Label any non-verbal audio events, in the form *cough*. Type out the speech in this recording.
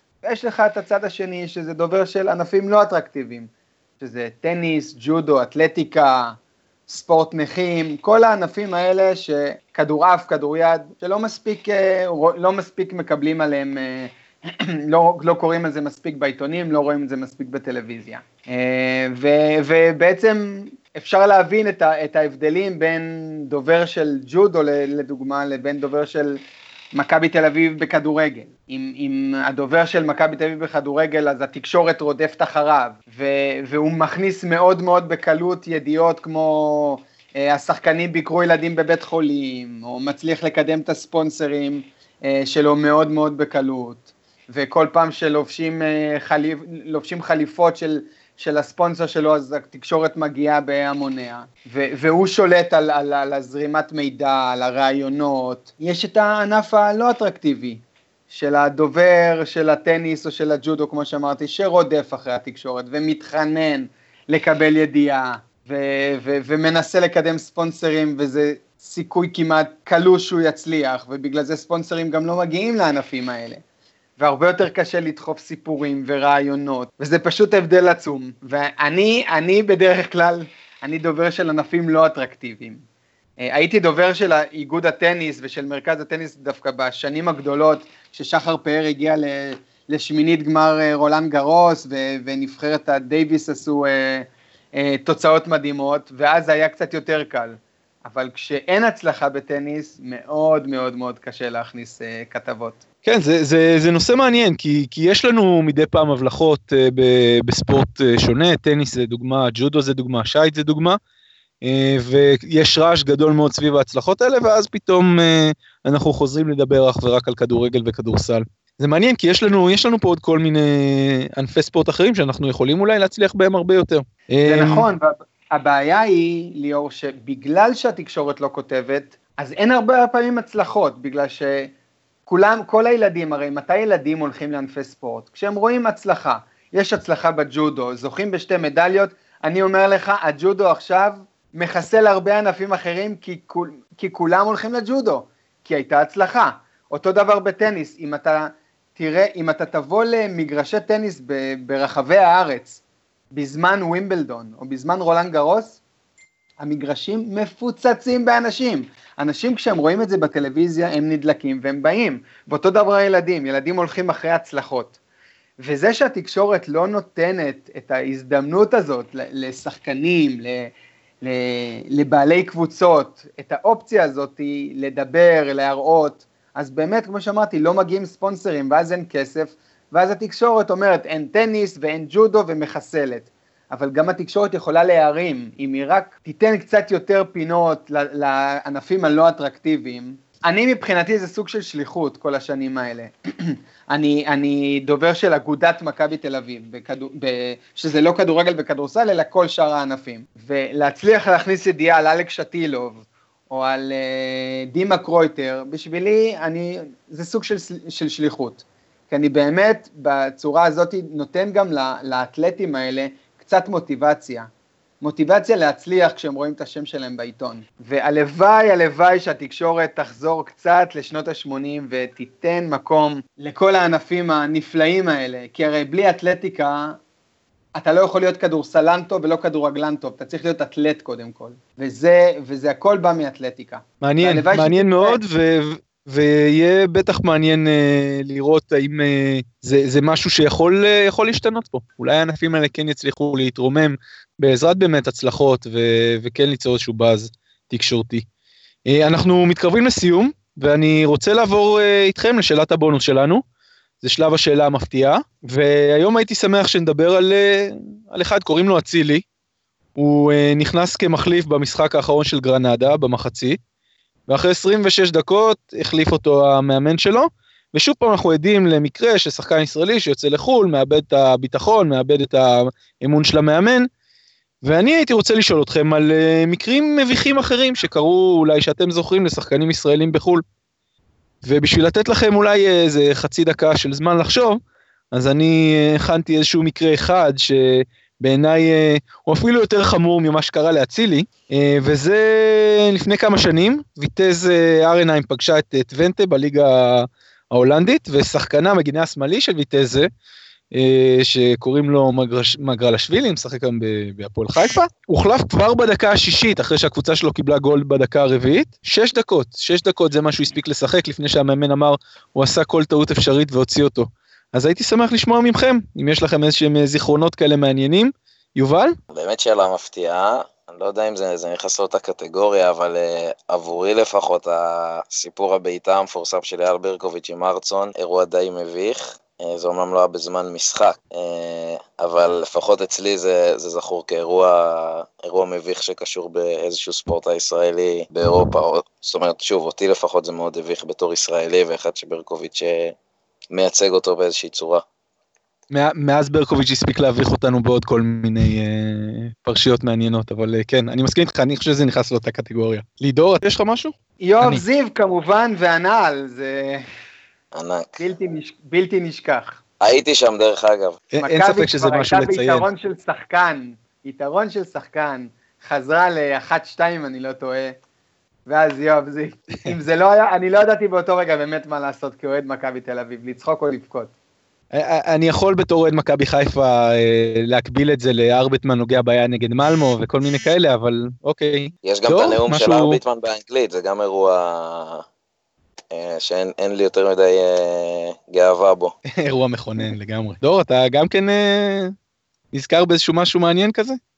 ויש לך את הצד השני, שזה דובר של ענפים לא אטרקטיביים, שזה טניס, ג'ודו, אתלטיקה, ספורט נכים, כל הענפים האלה שכדורעף, כדוריד, שלא מספיק, אה, לא מספיק מקבלים עליהם, אה, *clears throat* לא, לא קוראים על זה מספיק בעיתונים, לא רואים את זה מספיק בטלוויזיה. אה, ו, ובעצם אפשר להבין את, ה, את ההבדלים בין דובר של ג'ודו לדוגמה לבין דובר של מכבי תל אביב בכדורגל. אם, אם הדובר של מכבי תל אביב בכדורגל, אז התקשורת רודפת אחריו, ו, והוא מכניס מאוד מאוד בקלות ידיעות כמו אה, השחקנים ביקרו ילדים בבית חולים, או מצליח לקדם את הספונסרים אה, שלו מאוד מאוד בקלות, וכל פעם שלובשים אה, חליפ, חליפות של, של הספונסר שלו, אז התקשורת מגיעה בהמוניה, והוא שולט על, על, על הזרימת מידע, על הרעיונות. יש את הענף הלא אטרקטיבי, של הדובר של הטניס או של הג'ודו, כמו שאמרתי, שרודף אחרי התקשורת ומתחנן לקבל ידיעה, ו- ו- ומנסה לקדם ספונסרים, וזה סיכוי כמעט קלוש שהוא יצליח, ובגלל זה ספונסרים גם לא מגיעים לענפים האלה. והרבה יותר קשה לדחוף סיפורים ורעיונות, וזה פשוט הבדל עצום. ואני, אני בדרך כלל, אני דובר של ענפים לא אטרקטיביים. אה, הייתי דובר של איגוד הטניס ושל מרכז הטניס דווקא בשנים הגדולות, כששחר פאר הגיע לשמינית גמר אה, רולנד גרוס, ונבחרת הדייוויס עשו אה, תוצאות מדהימות, ואז היה קצת יותר קל. אבל כשאין הצלחה בטניס, מאוד מאוד מאוד קשה להכניס כתבות. כן, זה, זה, זה נושא מעניין, כי, כי יש לנו מדי פעם הבלחות uh, ב, בספורט uh, שונה, טניס זה דוגמה, ג'ודו זה דוגמה, שייט זה דוגמה, uh, ויש רעש גדול מאוד סביב ההצלחות האלה, ואז פתאום uh, אנחנו חוזרים לדבר אך ורק על כדורגל וכדורסל. זה מעניין, כי יש לנו, יש לנו פה עוד כל מיני ענפי ספורט אחרים שאנחנו יכולים אולי להצליח בהם הרבה יותר. זה נכון, הבעיה היא, ליאור, שבגלל שהתקשורת לא כותבת, אז אין הרבה פעמים הצלחות, בגלל ש... כולם, כל הילדים, הרי מתי ילדים הולכים לענפי ספורט? כשהם רואים הצלחה. יש הצלחה בג'ודו, זוכים בשתי מדליות, אני אומר לך, הג'ודו עכשיו מחסל הרבה ענפים אחרים כי, כי כולם הולכים לג'ודו, כי הייתה הצלחה. אותו דבר בטניס, אם אתה תראה, אם אתה תבוא למגרשי טניס ברחבי הארץ בזמן ווימבלדון או בזמן רולנד גרוס, המגרשים מפוצצים באנשים. אנשים כשהם רואים את זה בטלוויזיה הם נדלקים והם באים. ואותו דבר הילדים, ילדים הולכים אחרי הצלחות. וזה שהתקשורת לא נותנת את ההזדמנות הזאת לשחקנים, לבעלי קבוצות, את האופציה הזאת לדבר, להראות, אז באמת, כמו שאמרתי, לא מגיעים ספונסרים ואז אין כסף, ואז התקשורת אומרת אין טניס ואין ג'ודו ומחסלת. אבל גם התקשורת יכולה להרים, אם היא רק תיתן קצת יותר פינות לענפים הלא אטרקטיביים. אני מבחינתי זה סוג של שליחות כל השנים האלה. *clears throat* אני, אני דובר של אגודת מכבי תל אביב, בכדור, ב, שזה לא כדורגל וכדורסל, אלא כל שאר הענפים. ולהצליח להכניס ידיעה על אלכס שטילוב, או על uh, דימה קרויטר, בשבילי אני, זה סוג של, של שליחות. כי אני באמת בצורה הזאת נותן גם לאתלטים האלה קצת מוטיבציה. מוטיבציה להצליח כשהם רואים את השם שלהם בעיתון. והלוואי, הלוואי שהתקשורת תחזור קצת לשנות ה-80 ותיתן מקום לכל הענפים הנפלאים האלה, כי הרי בלי אתלטיקה אתה לא יכול להיות כדורסלן טוב ולא כדורגלן טוב, אתה צריך להיות אתלט קודם כל. וזה, וזה הכל בא מאתלטיקה. מעניין, מעניין מאוד, ו... ויהיה בטח מעניין אה, לראות האם אה, זה, זה משהו שיכול אה, להשתנות פה. אולי הענפים האלה כן יצליחו להתרומם בעזרת באמת הצלחות ו, וכן ליצור איזשהו באז תקשורתי. אנחנו מתקרבים לסיום, ואני רוצה לעבור איתכם לשאלת הבונוס שלנו. זה שלב השאלה המפתיעה, והיום הייתי שמח שנדבר על, על אחד, קוראים לו אצילי. הוא נכנס כמחליף במשחק האחרון של גרנדה, במחצית. ואחרי 26 דקות החליף אותו המאמן שלו, ושוב פעם אנחנו עדים למקרה של שחקן ישראלי שיוצא לחו"ל, מאבד את הביטחון, מאבד את האמון של המאמן, ואני הייתי רוצה לשאול אתכם על uh, מקרים מביכים אחרים שקרו אולי שאתם זוכרים לשחקנים ישראלים בחו"ל. ובשביל לתת לכם אולי איזה חצי דקה של זמן לחשוב, אז אני הכנתי איזשהו מקרה אחד ש... בעיניי אה, הוא אפילו יותר חמור ממה שקרה לאצילי, אה, וזה לפני כמה שנים, ויטז ארנהיים פגשה את טוונטה בליגה ההולנדית, ושחקנה מגינה השמאלי של ויטזה, אה, שקוראים לו מגרש, מגרלשווילי, משחק היום בהפועל חיפה, הוחלף כבר בדקה השישית, אחרי שהקבוצה שלו קיבלה גול בדקה הרביעית, שש דקות, שש דקות זה מה שהוא הספיק לשחק לפני שהמאמן אמר, הוא עשה כל טעות אפשרית והוציא אותו. אז הייתי שמח לשמוע מכם, אם יש לכם איזשהם זיכרונות כאלה מעניינים. יובל? באמת שאלה מפתיעה, אני לא יודע אם זה, זה נכנס לאותה קטגוריה, אבל uh, עבורי לפחות, הסיפור הבעיטה המפורסם של אייל ברקוביץ' עם ארצון, אירוע די מביך. Uh, זה אומנם לא היה בזמן משחק, uh, אבל לפחות אצלי זה, זה זכור כאירוע מביך שקשור באיזשהו ספורטאי ישראלי באירופה. זאת אומרת, שוב, אותי לפחות זה מאוד הביך בתור ישראלי, ואחד שברקוביץ' מייצג אותו באיזושהי צורה. מאז ברקוביץ' הספיק להביך אותנו בעוד כל מיני אה, פרשיות מעניינות, אבל אה, כן, אני מסכים איתך, אני חושב שזה נכנס לאותה קטגוריה. לידור, יש לך משהו? יואב אני. זיו כמובן, והנעל, זה ענק. בלתי, נש... בלתי נשכח. הייתי שם דרך אגב. אין אין ספק שזה משהו מכבי כבר לציין. הייתה ביתרון של שחקן, יתרון של שחקן, חזרה ל-1-2 אם אני לא טועה, ואז יואב זיו, *laughs* אם זה לא היה, אני לא ידעתי באותו רגע באמת מה לעשות כאוהד מכבי תל אביב, לצחוק או לבכות. אני יכול בתור אוהד מכבי חיפה אה, להקביל את זה לארבטמן נוגע ביד נגד מלמו וכל מיני כאלה, אבל אוקיי. יש גם את הנאום של ארביטמן באנגלית, זה גם אירוע אה, שאין אין לי יותר מדי אה, גאווה בו. *laughs* אירוע מכונן לגמרי. דור, אתה גם כן נזכר באיזשהו משהו מעניין כזה?